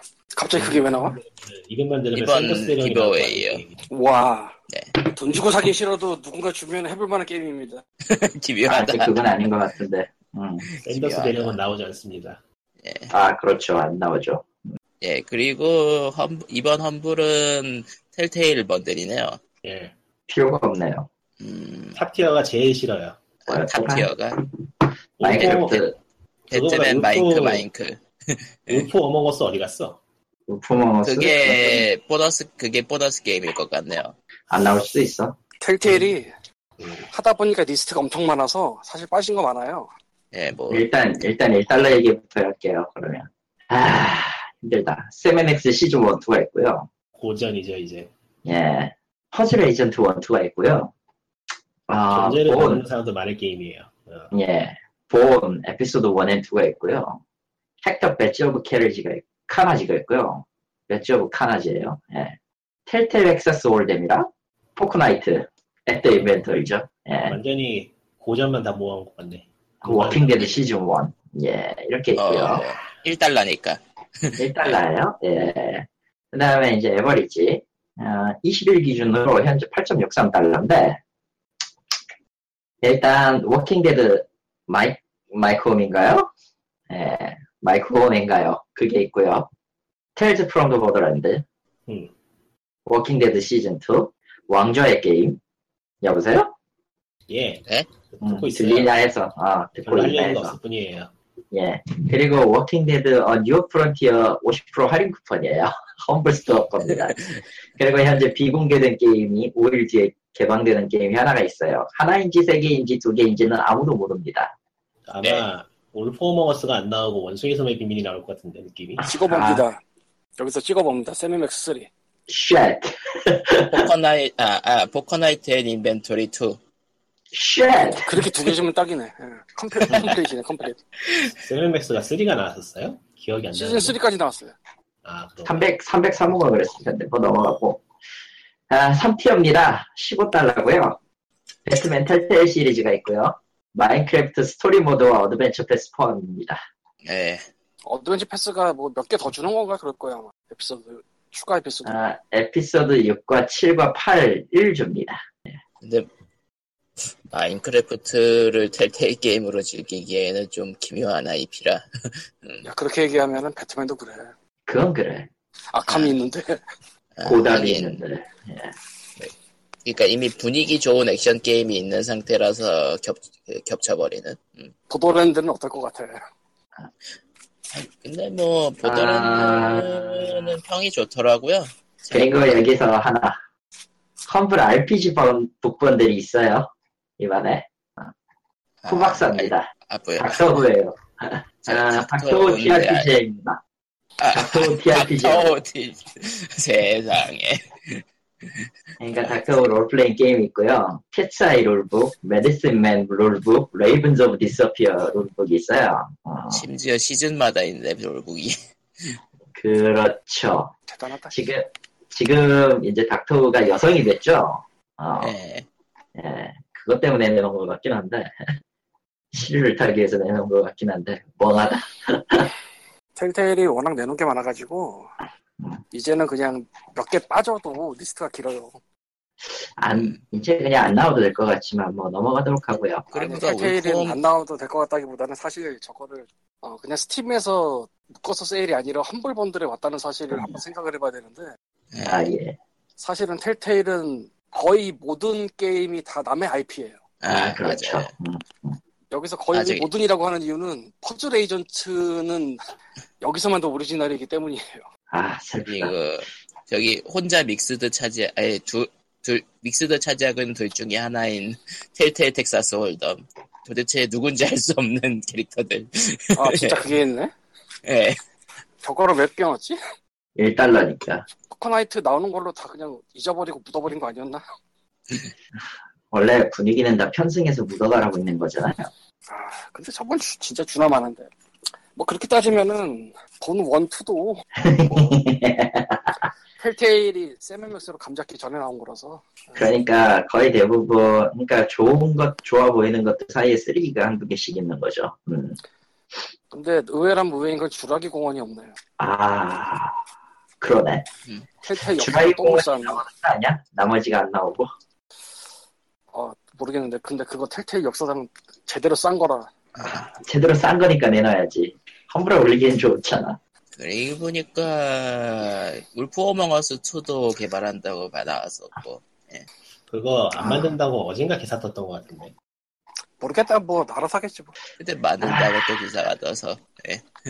갑자기 그게 왜 나와? 네, 이름만 들으면 이번 샌더스 대령이 기브어웨이예요. 나올 것 같은 게임이야. 와. 네. 돈 주고 사긴 싫어도 누군가 주면 해볼 만한 게임입니다. 아직 기묘하다 그건 아닌 것 같은데. 음. 샌더스 대령은 나오지 않습니다. 아, 그렇죠. 안 나오죠. 예 그리고 험, 이번 험블은 텔테일 번들이네요 예. 필요가 없네요. 음, 탑티어가 제일 싫어요. 뭐야, 탑티어가 마인크래프트 그 배트맨 아, 마인크 그거가 울프- 마인크 울프 어머거스 어디 갔어? 우프모노스 아, 그게 보너스 그게 보너스 게임일 것 같네요. 안 나올 수도 있어. 텔테일이 음. 하다 보니까 리스트가 엄청 많아서 사실 빠진 거 많아요. 예, 뭐 일단 일단 1달러 얘기부터 할게요. 그러면 아 힘들다. 세메넥스 시즌 1, 2가 있고요. 고전이죠 이제. 예, 퍼즐 에이전트 1, 2가 있고요. 아, 존재를 모르는 본, 사람도 많을 게임이에요. 어. 예, 본 에피소드 1 앤 2가 있고요. 헥터 배지 오브 캐리지가 있- 카나지가 있고요. 배지 오브 카나지예요. 예, 텔텔 엑세스 올뎀이랑 포크나이트 앳더 인벤토리죠. 예, 완전히 고전만 다 모아온 것 같네. 워킹데드 시즌 1. 예, 이렇게 어, 있고요. 1달러니까 네 1달러예요. 예. 그다음에 이제 에버리지. 어, 21 기준으로 현재 8.63달러인데 일단 워킹데드 마이 마이크홈인가요? 예. 마이크홈인가요? 그게 있고요. 테일즈 프롬 더 버더랜드. 음. 워킹데드 시즌 2. 왕좌의 게임. 여보세요? 예. 네? 듣고 음, 있어요. 들리나 해서 아, 듣고 별로 할 있나 해서. 얘기가 없을 뿐이에요. 예. 그리고 워킹데드 어, 뉴 프론티어 50% 할인 쿠폰이에요. 험블스토어 겁니다. 그리고 현재 비공개된 게임이 5일 뒤에 개방되는 게임이 하나가 있어요. 하나인지 세 개인지 두 개인지는 아무도 모릅니다. 아마 네. 올포머거스가 안 나오고 원숭이 섬의 비밀이 나올 것 같은데 느낌이. 찍어봅니다. 아. 여기서 찍어봅니다. 세미맥스 3. 쉣! 포커나이 아, 아 포커나이트 앤 인벤토리 2. 쉣! 그렇게 두 개지면 딱이네. 예. 컴플릿, 컴플릿이네, 컴플릿. 세븐맥스가 3가 나왔었어요? 기억이 안 시즌 네. 나는데. 3까지 나왔어요. 아, 그럼. 300, 303호가 그랬을 텐데, 뭐 넘어가고. 아, 3티어입니다. 15달러고요. 배트맨 텔테일 시리즈가 있고요. 마인크래프트 스토리 모드와 어드벤처 패스 포함입니다. 예. 어드벤처 패스가 뭐 몇 개 더 주는 건가 그럴 거야, 아마. 에피소드, 추가 에피소드. 아, 에피소드 6과 7과 8, 1주입니다. 근데 마인크래프트를 텔테일 게임으로 즐기기에는 좀 기묘한 IP라. 야, 그렇게 얘기하면은 배트맨도 그래. 그건 그래. 아. 악함이 있는데. 네. 고담이 있는데. 아, 그러니까 이미 분위기 좋은 액션 게임이 있는 상태라서 겹, 겹쳐버리는. 음. 보도랜드는 어떨 것 같아. 근데 뭐, 보더라는 평이 좋더라고요. 아. 그리고 여기서 하나. 험블 RPG 번, 북번들이 있어요. 이번에. 아, 후박사입니다. 아, 뭐야. 박서구예요. 아, 박서구 TRPG입니다. 아, 박서구 TRPG. 닥터오티. 세상에. 그러니까 닥터오 롤플레잉 게임이 있고요. 캣츠아이 롤북, 메디슨맨 롤북, 레이븐즈 오브 디서피어 롤북이 있어요. 어, 심지어 시즌마다 있는데, 롤북이. 그렇죠. 대단하다. 지금, 지금 이제 닥터오가 여성이 됐죠. 어, 예. 예, 그것 때문에 내놓은 것 같긴 한데 시류를 타기 위해서 내놓은 것 같긴 한데 멍하다 텔테일이 워낙 내놓은 게 많아가지고 음. 이제는 그냥 몇 개 빠져도 리스트가 길어요. 안 이제 그냥 안 나와도 될 것 같지만 뭐 넘어가도록 하고요 아니, 그래보다 텔테일은 울프홈- 안 나와도 될 것 같다기보다는 사실 저거를 어, 그냥 스팀에서 묶어서 세일이 아니라 험블 번들에 왔다는 사실을 한번 생각을 해봐야 되는데 예. 아예 사실은 텔테일은 거의 모든 게임이 다 남의 IP예요. 아, 그렇죠 맞아요. 음, 여기서 거의 아직- 모든이라고 하는 이유는 퍼즐 에이전트는 여기서만 더 오리지널이기 때문이에요. 아 슬프다 그리고 저기 혼자 믹스드 차지약 아니 둘둘 믹스드 차지약은 둘 중에 하나인 텔테일 텍사스 홀덤 도대체 누군지 알 수 없는 캐릭터들 아 진짜 그게 있네. 예 저거를 몇 병었지? 1달러니까 포커나이트 나오는 걸로 다 그냥 잊어버리고 묻어버린 거 아니었나? 원래 분위기는 다 편승해서 묻어가라고 있는 거잖아요 아 근데 저번 주 진짜 주나 많은데. 뭐 그렇게 따지면은 본 원투도 헬테일이 세메맥스로 감잡기 전에 나온 거라서 그러니까 거의 대부분 그러니까 좋은 것 좋아 보이는 것들 사이에 쓰레기가 한두 개씩 있는 거죠 음. 근데 의외란 무외인 건 주라기 공원이 없네요 아 그러네 헬테일 주라기 역할을 똥을 공원이 싸는 거 아니야? 나머지가 안 나오고 어, 모르겠는데 근데 그거 텔테일 역사상 제대로 싼 거라 제대로 싼 거니까 내놔야지. 환불에 올리기엔 좋잖아. 그리고 보니까 울프 어멍어스 2도 개발한다고 나왔었고 그거 아. 안 만든다고 어젠가 기사 떴던 것 같은데. 모르겠다 뭐 알아서 하겠지 뭐 근데 아. 만든다고 또 기사가 떠서 예.